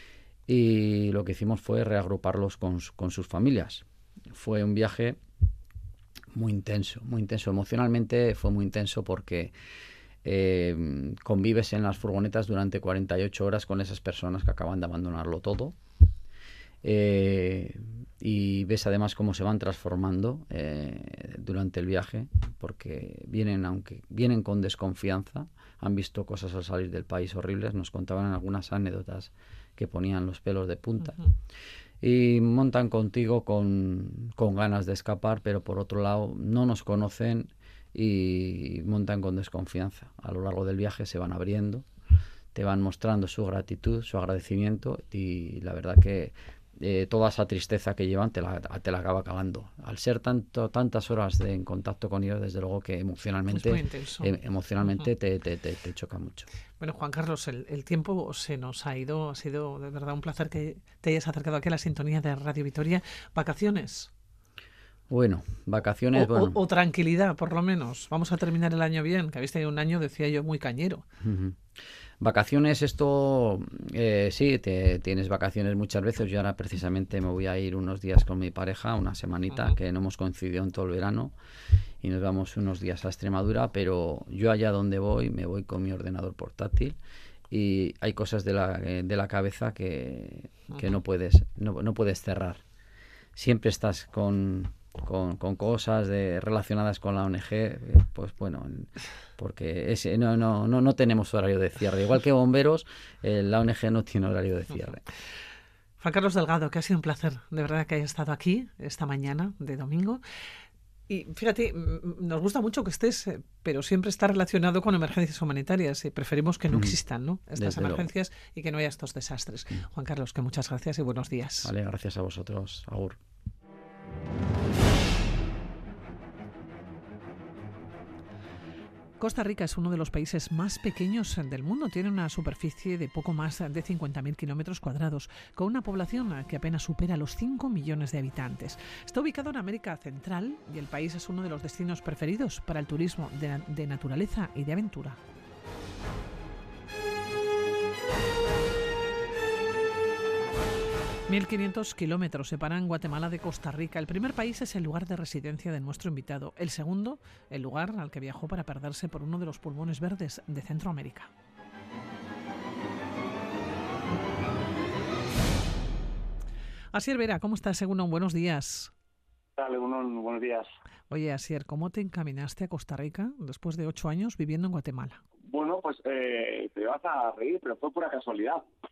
Y lo que hicimos fue reagruparlos con, con sus familias. Fue un viaje muy intenso, muy intenso. Emocionalmente fue muy intenso porque eh, convives en las furgonetas durante 48 horas con esas personas que acaban de abandonarlo todo. Eh, y ves además cómo se van transformando eh, durante el viaje, porque vienen, aunque vienen con desconfianza, han visto cosas al salir del país horribles, nos contaban algunas anécdotas que ponían los pelos de punta. Y montan contigo con, con ganas de escapar, pero por otro lado no nos conocen y montan con desconfianza. A lo largo del viaje se van abriendo, te van mostrando su gratitud, su agradecimiento y la verdad que eh, toda esa tristeza que llevan te la, te la acaba acabando. Al ser tanto, tantas horas de, en contacto con ellos, desde luego que emocionalmente, em, emocionalmente te, te, te, choca mucho. Bueno, Juan Carlos, el, el, tiempo se nos ha ido. Ha sido de verdad un placer que te hayas acercado aquí a la sintonía de Radio Vitoria. ¿Vacaciones? Bueno, vacaciones. O, tranquilidad, por lo menos. Vamos a terminar el año bien, que habéis tenido un año, decía yo, muy cañero. Vacaciones, esto eh, sí, te, tienes vacaciones muchas veces. Yo ahora precisamente me voy a ir unos días con mi pareja, una semanita, que no hemos coincidido en todo el verano, y nos vamos unos días a Extremadura, pero yo allá donde voy, me voy con mi ordenador portátil y hay cosas de la, eh, de la cabeza que, que no, puedes, no, no puedes cerrar. Siempre estás con, con, con cosas de, relacionadas con la ONG, pues bueno, porque ese, no, no, no, no tenemos horario de cierre. Igual que bomberos, eh, la ONG no tiene horario de cierre. Juan Carlos Delgado, que ha sido un placer, de verdad, que haya estado aquí esta mañana de domingo. Y fíjate, nos gusta mucho que estés, eh, pero siempre está relacionado con emergencias humanitarias y preferimos que no existan ¿no? estas emergencias y que no haya estos desastres. Juan Carlos, que muchas gracias y buenos días. Vale, gracias a vosotros. Agur. Costa Rica es uno de los países más pequeños del mundo. Tiene una superficie de poco más de 50.000 kilómetros cuadrados, con una población que apenas supera los 5 millones de habitantes. Está ubicado en América Central y el país es uno de los destinos preferidos para el turismo de naturaleza y de aventura. 1.500 kilómetros separan Guatemala de Costa Rica. El primer país es el lugar de residencia de nuestro invitado. El segundo, el lugar al que viajó para perderse por uno de los pulmones verdes de Centroamérica. Asier Vera, ¿cómo estás, Según Buenos días. Dale, buenos días. Oye, Asier, ¿cómo te encaminaste a Costa Rica después de ocho años viviendo en Guatemala? Bueno, pues eh, te vas a reír, pero fue pura casualidad.